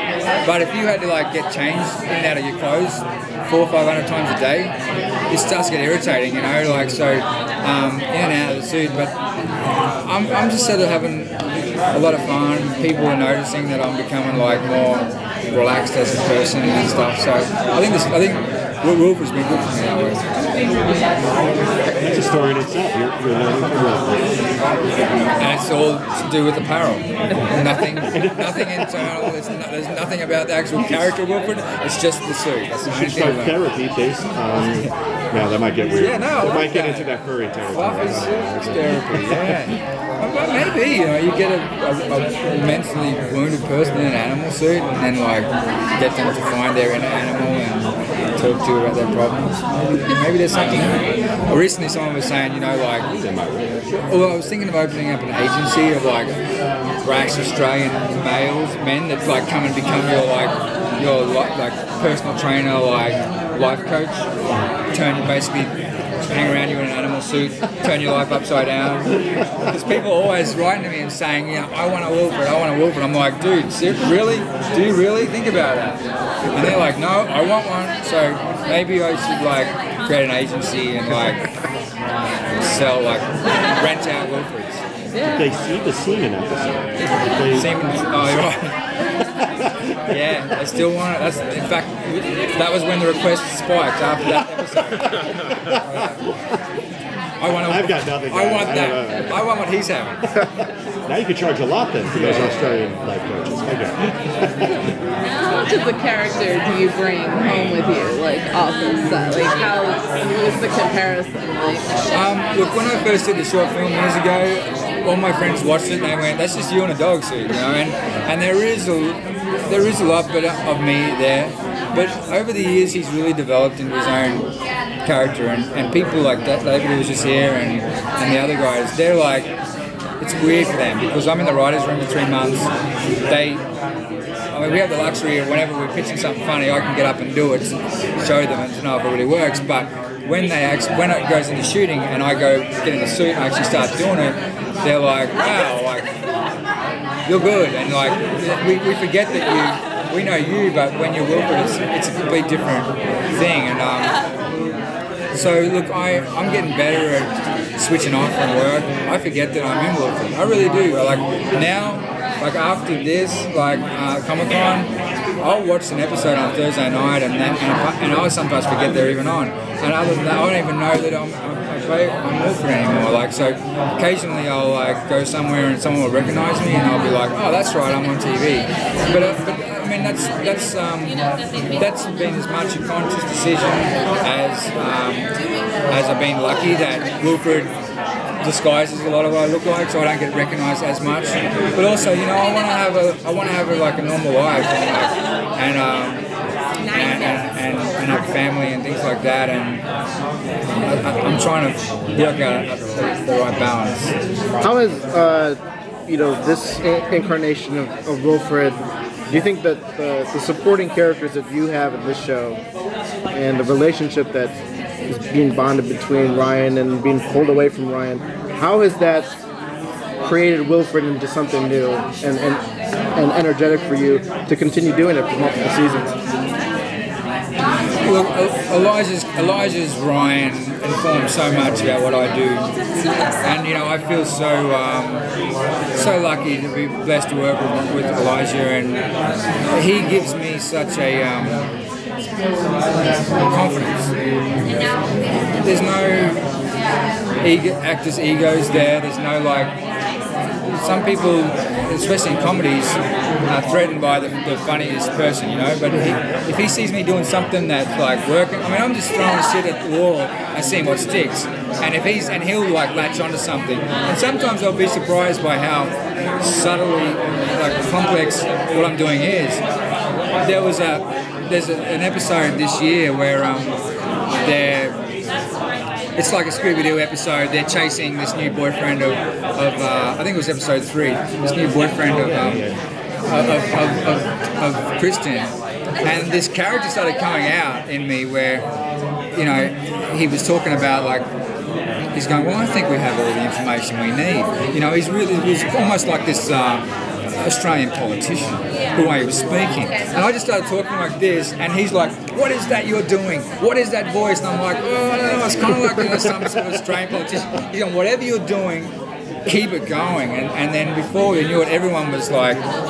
but if you had to like get changed in and out of your clothes four or five hundred times a day, it starts to get irritating. You know, like so um, in and out of the suit. But I'm, I'm just sort of having a lot of fun. People are noticing that I'm becoming like more relaxed as a person and stuff. So I think this, I think Wolf has been good for me. That's a story in itself. You're, you're learning from And it's all to do with apparel. nothing, nothing internal. There's, no, there's nothing about the actual character of Wilfred. It's just the suit. That's the You should start therapy based on. Now that might get weird. Yeah, no, It might get that. into that furry territory. Suits therapy, yeah. Well, maybe, you know, you get a, a, a mentally wounded person in an animal suit and then, like, get them to find their inner animal and talk to about their problems. Maybe, there's something recently someone was saying, you know, like, well, I was thinking of opening up an agency of, like, brash Australian males, men that, like, come and become your, like, your, li- like, personal trainer, like, life coach. Turn basically hang around you in an animal suit, turn your life upside down. Because people always writing to me and saying, you know, I want a Wilfred, I want a Wilfred. I'm like, dude, ser- really? Do you really think about that? And they're like, no, I want one. So maybe I should like create an agency and like sell like rent out Wilfreds. They see the semen episode. They, Semen, oh, you're right. Yeah, I still want it. That's in fact, that was when the request spiked after that episode. I want. I've got nothing, I want I that. I want what he's having. now you can charge a lot then for those Australian life coaches. Okay. How much of the character do you bring home with you, like off of set? Like how what's the comparison like? Um, look, when I first did the short film years ago, all my friends watched it and they went, "That's just you in a dog suit," you know. And and there is a there is a lot bit uh, of me there, but over the years he's really developed into his own character, and, and people like that, David who was just here, and and the other guys, they're like, it's weird for them because I'm in the writers' room for three months. They I mean, we have the luxury of whenever we're pitching something funny, I can get up and do it, show them and know if it really works. But when they actually, when it goes into shooting and I go get in the suit and actually start doing it, they're like, wow, like you're good, and like we, we forget that you, we know you, but when you're Wilfred, it's, it's a complete different thing. And um, so look, I I'm getting better at switching off from work. I forget that I'm in Wilfred. I really do. Like now. Like after this, like uh, Comic Con, I'll watch an episode on Thursday night, and that, and, I, and I sometimes forget they're even on. And other than that, I don't even know that I'm I'm, I'm Wilfred anymore. Like so, occasionally I'll like go somewhere and someone will recognize me, and I'll be like, oh, that's right, I'm on TV. But, uh, but I mean, that's that's um, that's been as much a conscious decision as um, as I've been lucky that Wilfred disguises a lot of what I look like, so I don't get recognised as much. But also, you know, I want to have a, I want to have a, like a normal life, and, like, and um, and, and, and, and family and things like that. And I, I- I'm trying to work out the, the right balance. How has uh, you know this i- incarnation of, of Wilfred? Do you think that the, the supporting characters that you have in this show and the relationship that is being bonded between Ryan and being pulled away from Ryan, how has that created Wilfred into something new and, and, and energetic for you to continue doing it for multiple seasons? El- Elijah's Elijah's Ryan informs so much about what I do, and you know I feel so um, so lucky to be blessed to work with, with Elijah, and he gives me such a um, confidence. There's no ego, actors' egos there. There's no like. Some people, especially in comedies, are threatened by the, the funniest person, you know. But he, if he sees me doing something that's like working, I mean, I'm just throwing shit at the wall and seeing what sticks. And if he's and he'll like latch onto something. And sometimes I'll be surprised by how subtly like complex what I'm doing is. There was a there's a, an episode this year where um, they're it's like a Scooby Doo episode. They're chasing this new boyfriend of, of uh, I think it was episode three. This new boyfriend of um, of, of, of, of Kristen, and this character started coming out in me where, you know, he was talking about like he's going, well, I think we have all the information we need. You know, he's really, he's almost like this uh, Australian politician, the way he was speaking. And I just started talking like this, and he's like, what is that you're doing? What is that voice? And I'm like, oh, I it's kind of like you know, some sort of Australian politician. He's going, whatever you're doing, keep it going. And, and then before we knew it, everyone was like,